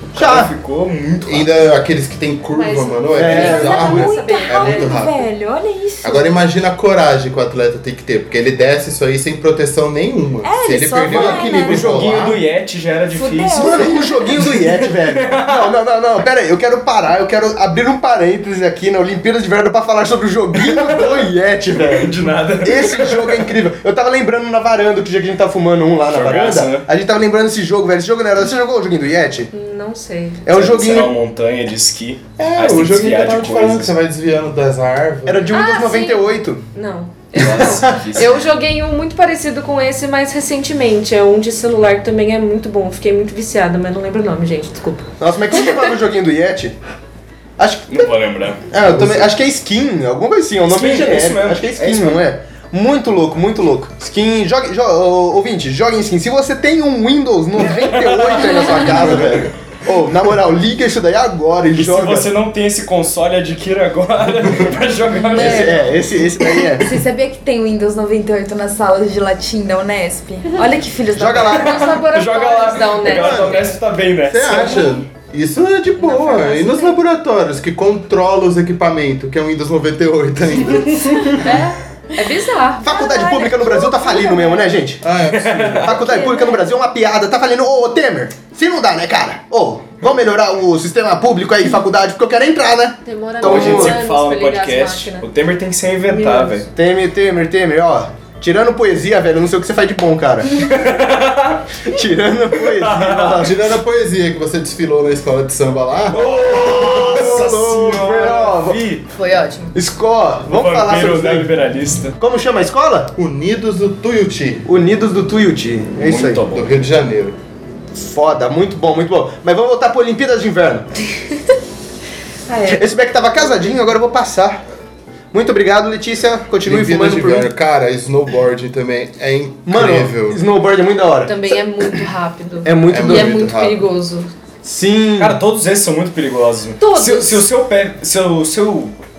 O cara Já. ficou muito rápido. Ainda aqueles que tem curva, Mas- mano. É, É, mas anda bizarro. muito É muito rápido, rápido. velho. Olha isso. Agora imagina a coragem que o atleta tem que ter, porque ele desce isso aí sem proteção nenhuma. Se ele ele só perdeu o vai, né? Um equilíbrio O joguinho lá, do Yeti já era Fudeu. difícil. Mano, o joguinho do Yeti, velho. Não, não, não, não. Pera aí, eu quero parar, eu quero abrir um parêntese aqui na Olimpíada de Verão pra falar sobre o joguinho do Yeti, velho. De nada. Esse jogo é incrível. Eu tava lembrando na varanda, outro dia que a gente tava fumando um lá na Jogaço, varanda. né? A gente tava lembrando desse jogo, velho. Esse jogo não era. Você jogou o joguinho do Yeti? Não sei. É um Sabe, será joguinho. uma montanha de esqui. É, Aí você tem o que joguinho que eu desviar tava de te falando, que você coisas. vai desviando das árvores. Era de um Windows Ah, sim. 98. Não. Nossa, que isso. Eu joguei um muito parecido com esse mais recentemente. É um de celular que também é muito bom. Fiquei muito viciada, mas não lembro o nome, gente. Desculpa. Nossa, mas como que falava o joguinho do Yeti? Acho que. Não vou lembrar. Ah, eu também, acho que é skin, alguma coisa assim, é um nome Skin, bem é isso genérico. mesmo, acho que é é skin, isso não é? Muito louco, muito louco. Skin, jogue, jo, ô, ouvinte, jogue em skin. Se você tem um Windows 98 aí na sua casa, velho. Ô, na moral, liga isso daí agora e E se joga. você não tem esse console, adquira agora pra jogar Esse- Né? nesse. é, esse, esse daí é. Você sabia que tem Windows 98 nas salas de latim da Unesp? Olha que filhos da Joga lá. Os laboratórios Joga lá. da A galera da Unesp. Unesp tá bem Você nessa. acha? Isso é de boa. E nos laboratórios que controla os equipamentos, que é o Windows 98 ainda. É bizarro. Faculdade pública no Brasil tá falindo mesmo, né, gente? ah, é possível. Faculdade pública no Brasil é uma piada, tá falindo. Ô, ô, Temer, se não dá, né, cara? Ô, vamos melhorar o sistema público aí de faculdade, porque eu quero entrar, né? Demora Então, Como a mil gente sempre anos fala pra no ligar as podcast, máquinas. o Temer tem que se Mil reinventar, anos. velho. Temer, Temer, Temer, ó. Tirando poesia, velho, eu não sei o que você faz de bom, cara. Tirando poesia. ó. Tirando a poesia que você desfilou na escola de samba lá, Nossa louco, velho. Vi, Foi ótimo. Escola, o vamos falar sobre vampiro isso da aí. liberalista. Como chama a escola? Unidos do Tuiuti, Unidos do Tuiuti. É isso aí. Muito do bom. Rio de Janeiro. Foda, muito bom, muito bom. Mas vamos voltar para Olimpíadas de Inverno. Ah, é. Esse Beck tava casadinho, agora eu vou passar. Muito obrigado, Letícia. Continue Olimpíadas fumando de por mim. Inverno. Cara, snowboarding também é Mano, incrível. snowboard é muito da hora. Também é muito rápido. É muito É E é doido. muito muito rápido. perigoso. Sim. Cara, todos esses são muito perigosos. Todos. Se, se o seu pé, se o seu...